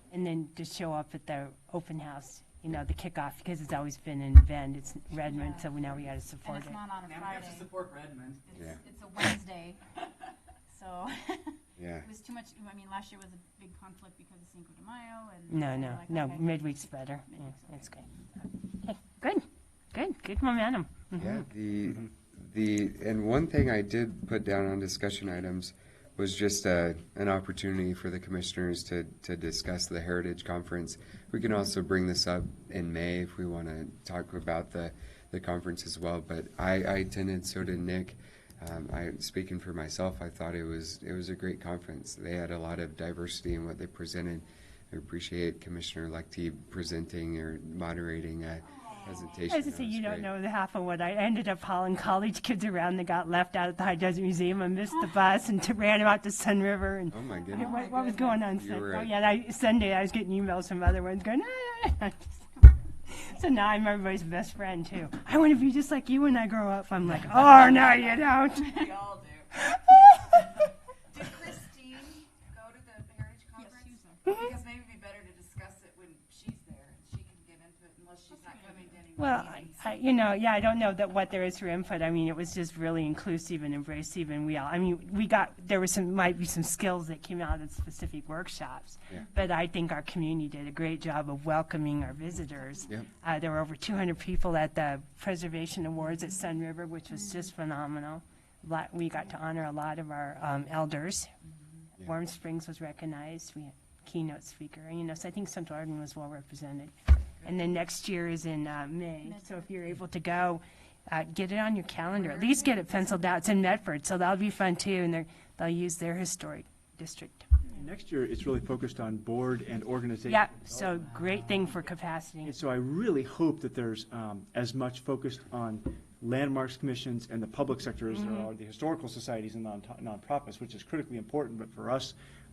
And then just show up at the open house, you know, the kickoff, because it's always been in Bend, it's Redmond, so we now we gotta And support it's it. not on a Now we Friday. have to support Redmond. Yeah. It's, it's a Wednesday. So Yeah. it was too much, I mean, last year was a big conflict because of Cinco de Mayo and. No, and no, like, no, okay. midweek's better, yeah, Midweek's that's good. Okay, Good, good, good momentum. Mm-hmm. Yeah, the, the, and one thing I did put down on discussion items was just uh an opportunity for the commissioners to, to discuss the Heritage Conference. We can also bring this up in May if we want to talk about the, the conference as well, but I, I attended, so did Nick. Um, I, speaking for myself, I thought it was, it was a great conference. They had a lot of diversity in what they presented. I appreciate Commissioner Lectie presenting or moderating a presentation. I was That just saying, you was don't great. know the half of what I I ended up hauling college kids around that got left out at the High Desert Museum. I missed the bus and t- ran them out to Sun River and Oh, my I goodness. mean, what, what was going on? You Sun- were oh a- yeah, and I, Sunday I was getting emails from other ones going. "Ah." so now I'm everybody's best friend too. I want to be just like you when I grow up. I'm like, oh no, you don't. We all do. Did Christine go to the Heritage Conference? she was Because maybe it'd be better to discuss it when she's there and she can get into it unless she's not coming to any Well, I, meetings. I, you know, yeah, I don't know that what there is for input. I mean, it was just really inclusive and embracive, and we all. I mean, we got there was some might be some skills that came out of specific workshops, Yeah. but I think our community did a great job of welcoming our visitors. Yep. Uh, there were over 200 people at the Preservation Awards at Sun River, which was just phenomenal. Lot, we got to honor a lot of our um, elders. Warm Springs was recognized. We had keynote speaker, and you know, so I think Central Arden was well represented. And then next year is in uh, May, so if you're able to go, uh, get it on your calendar. At least get it penciled out. It's in Medford, so that'll be fun too, and they're, they'll use their historic district. Next year, it's really focused on board and organization. Yeah, so great thing for capacity. And so I really hope that there's um, as much focused on landmarks commissions and the public sector as Mm-hmm. there are the historical societies and non nonprofits, which is critically important, but for us